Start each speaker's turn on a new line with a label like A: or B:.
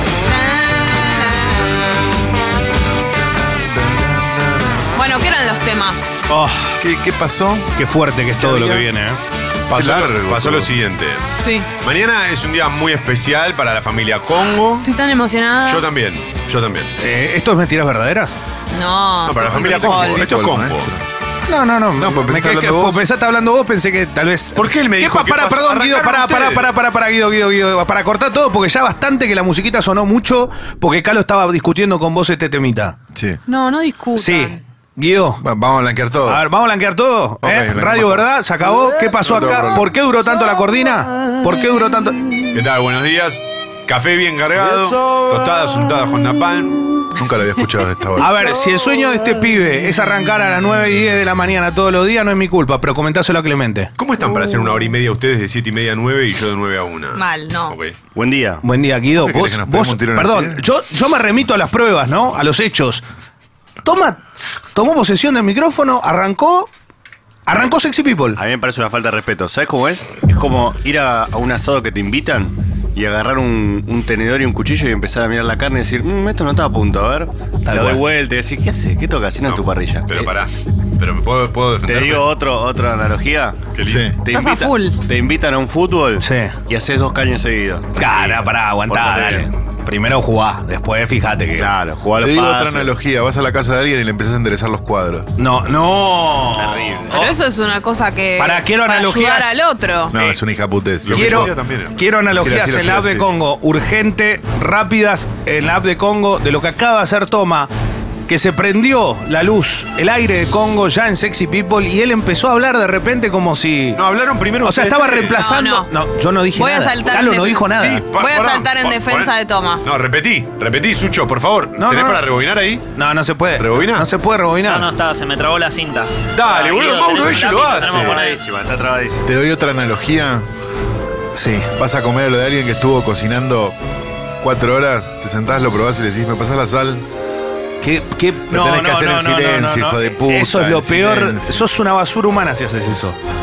A: Bueno, ¿qué eran los temas?
B: Oh,
C: ¿Qué, qué pasó?
B: qué fuerte que es todo lo que
C: había?
B: viene, ¿eh?
C: Qué
D: Pasó,
C: largo
D: pasó
C: todo.
D: lo siguiente.
A: Sí.
D: Mañana es un día muy especial para la familia Congo.
A: Estoy tan emocionada.
D: Yo también, yo también.
B: Eh, ¿Esto es mentiras verdaderas?
A: No.
D: No, para la
A: sos un
D: familia
C: sí,
D: Congo.
C: sí, sí,
D: Esto es
C: sí,
D: Congo.
C: maestro.
B: No, no, no.
C: No, pues pensé
B: me
C: que
B: quedé
C: hablando
B: que-
C: vos.
B: pues pensé que está hablando vos, pensé que tal vez.
D: ¿Por qué él me dijo que
B: para,
D: pas-
B: perdón, Guido, para,
D: arrancaron
B: para,
D: ustedes?
B: para, para, para, Guido, Guido, Guido. Para cortar todo, porque ya bastante que la musiquita sonó mucho, porque Calo estaba discutiendo con vos este temita.
C: Sí.
A: No, no discutan.
B: Sí, Guido.
C: Bueno, vamos a blanquear todo.
B: A ver, vamos a blanquear todo.
C: Ok,
B: ¿eh?
C: blanqueamos
B: Radio
C: todo.
B: Verdad, se acabó. ¿Qué pasó
C: No tengo
B: acá?
C: problema.
B: ¿Por qué duró tanto la cortina? ¿Por qué duró tanto?
D: ¿Qué tal? Buenos días. Café bien cargado. Tostadas untadas con napalm.
C: Nunca lo había escuchado a esta hora.
B: A ver, si el sueño de este pibe es arrancar a las 9 y 10 de la mañana todos los días, no es mi culpa, pero comentáselo a Clemente.
D: ¿Cómo están para hacer una hora y media ustedes de 7 y media a 9 y yo de 9 a 1?
A: Mal, no.
D: Ok.
E: Buen día.
B: Buen día, Guido.
C: ¿Qué querés
B: Vos,
C: que nos
B: vos-
C: peguemos un tiro en la
B: perdón,
C: sien?
B: yo, yo me remito a las pruebas, ¿no? A los hechos. Toma, tomó posesión del micrófono, arrancó, arrancó Sexy People.
E: A mí me parece una falta de respeto. ¿Sabes cómo es? Es como ir a, a un asado que te invitan y agarrar un, un tenedor y un cuchillo y empezar a mirar la carne y decir, "Mm, esto no está a punto, a ver.
B: Tal
E: la doy
B: cual.
E: vuelta y decir, ¿qué haces? ¿Qué toca haciendo en tu parrilla?
D: Pero
E: Eh,
D: pará. Pero me puedo, puedo defender.
E: Te digo otro, otra analogía.
D: Qué
C: Sí.
D: lindo.
E: Te,
A: Estás a
E: invitan-
A: full.
E: te invitan a un fútbol
B: Sí.
E: y haces dos caños seguidos.
B: Cara, pará, aguantá,
E: Portate
B: dale.
E: bien.
B: Primero jugá, después fíjate que.
E: Claro, jugar
C: Te
E: los
C: digo otra
E: pases.
C: analogía. Vas a la casa de alguien y le empezás a enderezar los cuadros.
B: No, no. Oh,
A: Pero eso es una cosa que.
B: Pará, quiero analogías.
A: ayudar al otro.
C: No, es una hija putez.
D: Lo que
B: Quiero,
D: yo hacía también era.
B: quiero analogías
C: Quiero decir,
B: en la app
C: quiero
B: de
C: decir.
B: Congo, urgente, rápidas en la app de Congo, de lo que acaba de hacer Toma, que se prendió la luz, el aire de Congo ya en Sexy People y él empezó a hablar de repente como si...
D: No, hablaron primero.
B: o sea,
D: ustedes
B: estaba
D: tres.
B: reemplazando...
A: No,
B: No,
A: no.
B: yo no dije
A: Voy a
B: nada.
A: saltar
B: Lalo
A: en
B: no
A: def-
B: dijo nada.
D: Sí, pa-
A: Voy a
D: pará,
A: saltar en
D: pa-
A: defensa
D: pon-
A: de Toma.
D: No, repetí, repetí, Sucho, por favor.
B: No,
D: ¿Tenés
B: no,
D: para
B: no.
D: rebobinar ahí?
B: No, no se puede.
D: ¿Rebobina?
B: No se puede rebobinar.
F: No, no, está, se me trabó la cinta.
D: Dale,
F: Ah,
D: boludo,
F: Guido,
D: Mauro,
F: tenés
D: ella
F: un
D: lo
F: lápiz,
D: hace.
F: tenemos que
E: Está
F: poner ahí.
E: trabadísima, está trabadísima.
C: Te doy otra analogía.
B: Sí.
C: Vas a comer a lo de alguien que estuvo cocinando cuatro horas. Te sentás, lo probás y le decís, ¿me pasás la sal?
B: ¿Qué, qué-
C: Lo tenés que hacer en silencio, hijo de puta,
B: Eso es lo
C: en
B: peor.
C: silencio.
B: Sos una basura humana si haces eso.